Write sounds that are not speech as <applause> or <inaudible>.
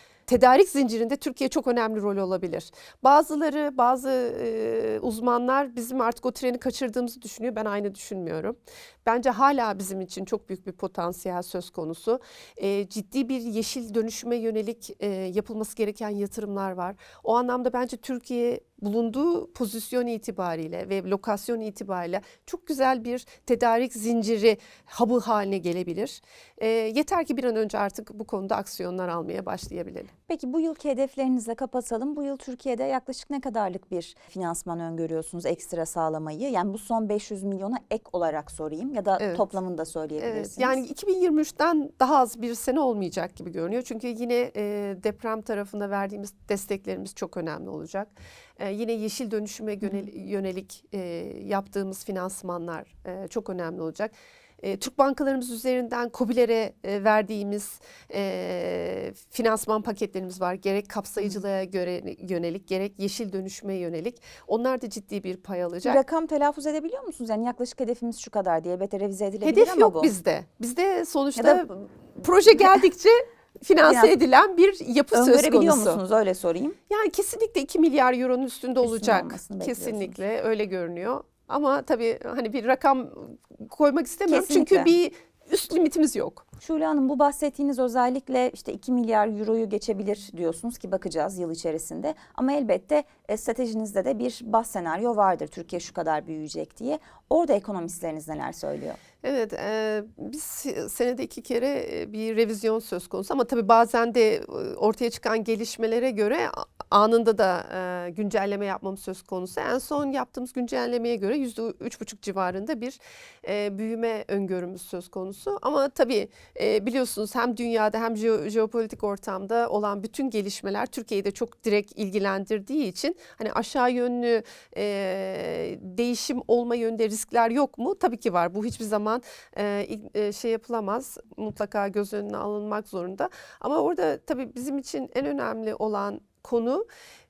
Tedarik zincirinde Türkiye çok önemli rol olabilir. Bazıları, bazı e, uzmanlar bizim artık o treni kaçırdığımızı düşünüyor. Ben aynı düşünmüyorum. Bence hala bizim için çok büyük bir potansiyel söz konusu. E, ciddi bir yeşil dönüşüme yönelik e, yapılması gereken yatırımlar var. O anlamda bence Türkiye bulunduğu pozisyon itibariyle ve lokasyon itibariyle çok güzel bir tedarik zinciri hub'ı haline gelebilir. E, yeter ki bir an önce artık bu konuda aksiyonlar almaya başlayabilelim. Peki bu yılki hedeflerinizle kapatalım. Bu yıl Türkiye'de yaklaşık ne kadarlık bir finansman öngörüyorsunuz ekstra sağlamayı? Yani bu son 500 milyona ek olarak sorayım ya da Evet. toplamını da Evet, söyleyebilirsiniz. yani 2023'ten daha az bir sene olmayacak gibi görünüyor. Çünkü yine e, deprem tarafında verdiğimiz desteklerimiz çok önemli olacak. E, yine yeşil dönüşüme yönel- yönelik e, yaptığımız finansmanlar e, çok önemli olacak. E, Türk bankalarımız üzerinden COBİ'lere e, verdiğimiz e, finansman paketlerimiz var. Gerek kapsayıcılığa göre yönelik, gerek yeşil dönüşüme yönelik. Onlar da ciddi bir pay Bir alacak. rakam telaffuz edebiliyor musunuz? Yani yaklaşık hedefimiz şu kadar diye elbette revize edilebilir Hedef ama yok bu. bizde. Bizde sonuçta Ya da proje <laughs> geldikçe finanse Finans- edilen bir yapı söz öngörebiliyor konusu. musunuz öyle sorayım. Yani kesinlikle 2 milyar euronun üstünde olacak. Kesinlikle öyle görünüyor. Ama tabii hani bir rakam koymak istemiyorum. Kesinlikle. Çünkü bir üst limitimiz yok. Şule Hanım bu bahsettiğiniz özellikle işte 2 milyar euroyu geçebilir diyorsunuz ki bakacağız yıl içerisinde. Ama elbette e, stratejinizde de bir bas senaryo vardır. Türkiye şu kadar büyüyecek diye. Orada ekonomistleriniz neler söylüyor? Evet, e, biz senede iki kere e, bir revizyon söz konusu ama tabii bazen de e, ortaya çıkan gelişmelere göre anında da e, güncelleme yapmamız söz konusu. En son yaptığımız güncellemeye göre yüzde üç buçuk civarında bir e, büyüme öngörümüz söz konusu. Ama tabii e, biliyorsunuz hem dünyada hem jeo- jeopolitik ortamda olan bütün gelişmeler Türkiye'yi de çok direkt ilgilendirdiği için hani aşağı yönlü e, değişim olma yönünde riskler yok mu? Tabii ki var. Bu hiçbir zaman e, e, şey yapılamaz. Mutlaka göz önüne alınmak zorunda. Ama orada tabii bizim için en önemli olan konu